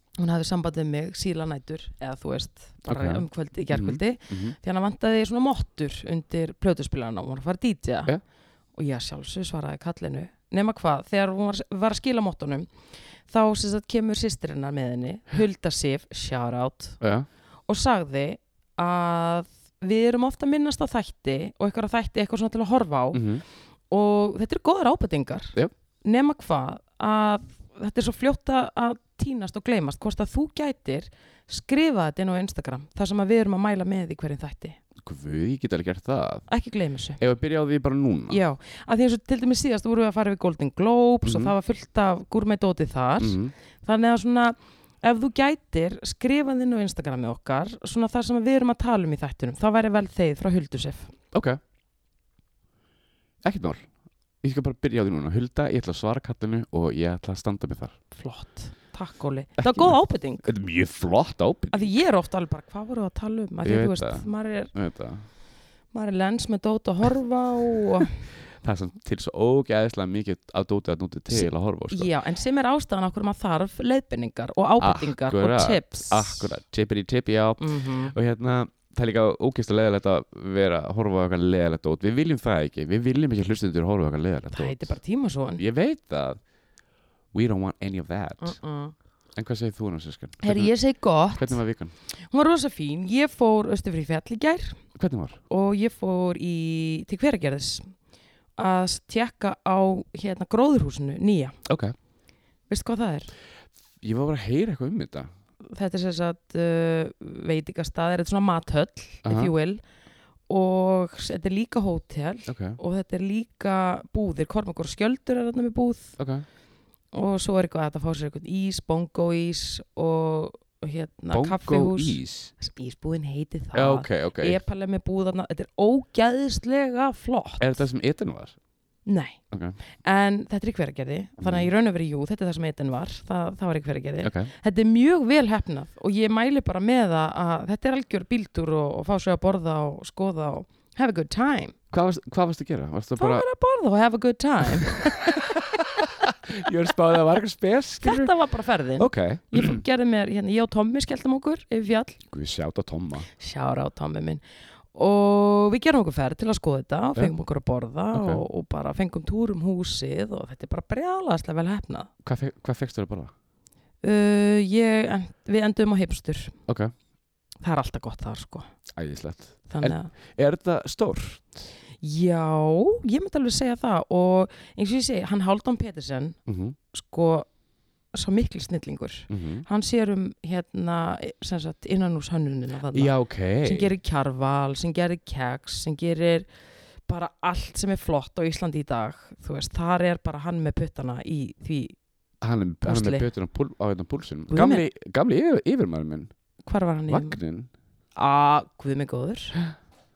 hún hafði sambandið mig síla nætur eða þú veist, bara Ok. um kvöldi, gerkvöldi Mm því hann vantaði svona mottur undir plötuspilarna og hún var að fara að DJ-a Já. og ég sjálfsög svaraði kallinu nema hvað, þegar hún var, var að skila mottunum þá sem sagt, kemur sýstirinnar með henni Hulda Sif, shout out Já. og sagði að við erum ofta að minnast á þætti og eitthvað á þætti, eitthvað svona til að horfa á Mm og þetta eru góðar ábendingar Já. nema hvað að þetta er svo fljótt að- að týnast og gleymast hvort að þú gætir skrifa þetta inn á Instagram þar sem að við erum að mæla með í hverjum þætti Guð, ég get alveg gert það ekki gleyma þessu Ef við byrja á því bara núna Já, að því eins og til dæmis síðast vorum við að fara við Golden Globes og Mhm. það var fullt af gourmetdóti þar Mhm. þannig að svona ef þú gætir skrifað inn á Instagramið okkar svona þar sem við erum að tala um í þættunum þá væri vel þeir frá Huldusef Ok Ekkert mál Ég skal bara byrja á því núna Hulda, ég ætla að svara kallinu og ég ætla að standa með þar Flott, takk Óli Það Ekki var góð ábyrting Þetta er mjög flott ábyrg að því ég er ofta alveg bara, hvað voru að tala um að því Ég að þú veit veist, það. maður er, Þetta. maður er lens með dót að horfa og, Það er samt til svo ógæðislega mikið að dóti að núti til að horfa á, sko. já, en sem er ástæðan okkur maður þarf leiðbendingar og ábendingar og Akkurat, tips Akkurat, tippir í tippi á mm -hmm. Og hérna, það er líka ógæðislega leðalegt að vera að horfa á eitthvað leðalegt dót Við viljum það ekki, við viljum ekki hlustundur að horfa á eitthvað leðalegt það dót heitir bara tímasón Ég veit það We don't want any of that uh -uh. En hvað segir þú nú, Siskan? herri, ég segi gott, Hvernig var vikan? hún var rosa fín ég fór östu fyrir fjall í gær Hvernig var? og ég fór í, til hveragerðis að tjekka á hérna gróðurhúsinu, nýja Ok veistu hvað það er? Ég var bara að heyra eitthvað um þetta þetta er sem sagt uh, veitingastað, þetta er svona mathöll Aha. if you will og s- þetta er líka hótel Ok, og þetta er líka búðir, kormakur skjöldur er þarna með búð ok og svo er eitthvað að þetta fá sér eitthvað ís, bongo ís og og hérna Bongo kaffihús ís Ísbúðin heiti Já, það ok, ok Epal er með búðarna, þetta er ógæðislega flott Er þetta sem etan var? Nei, Ok. en þetta er í hveragerði þannig Mm. að í raun og verið, jú, þetta er það sem einn var það, það var í hveragerði ok, þetta er mjög vel hefnað og ég mæli bara með það að þetta er algjör bíltúr og, og fá sér að borða og skoða og have a good time hvað varst, hvað varst að gera? Varst það fá bara, mér að borða og have a good time ég er spáðið að varga spes skilurðu? þetta var bara ferðin ok, ég fór- gerði mér, hérna, ég og Tommi skelltum okkur yfir fjall, við sjáta Tomma sjára á Tommi minn og við gerum okkur ferð til að skoða þetta og Já. fengum okkur að borða Ok. og, og bara fengum túr um húsið og þetta er bara brjálaðslega vel hefnað hvað, fe hvað fegst þér að borða? uh, ég, en, við endum á heipstur ok, það er alltaf gott þar sko ægislegt þannig að er þetta stór? Já, ég myndi alveg segja það og eins og ég segi, hann Haldon Petersen Mm -hmm. sko, svo mikil snillingur mhm. hann sér um hérna sem sagt, innan úr sönnunina þarna já, ok sem gerir kjarval, sem gerir keks sem gerir bara allt sem er flott á Íslandi í dag þú veist, þar er bara hann með puttana í því, hann er, hann er Púsli. með betur á, púl, á hérna púlsinn Guð gamli, gamli yfir, yfirmaður minn hvar var hann í? Vagnin Að, guð mig góður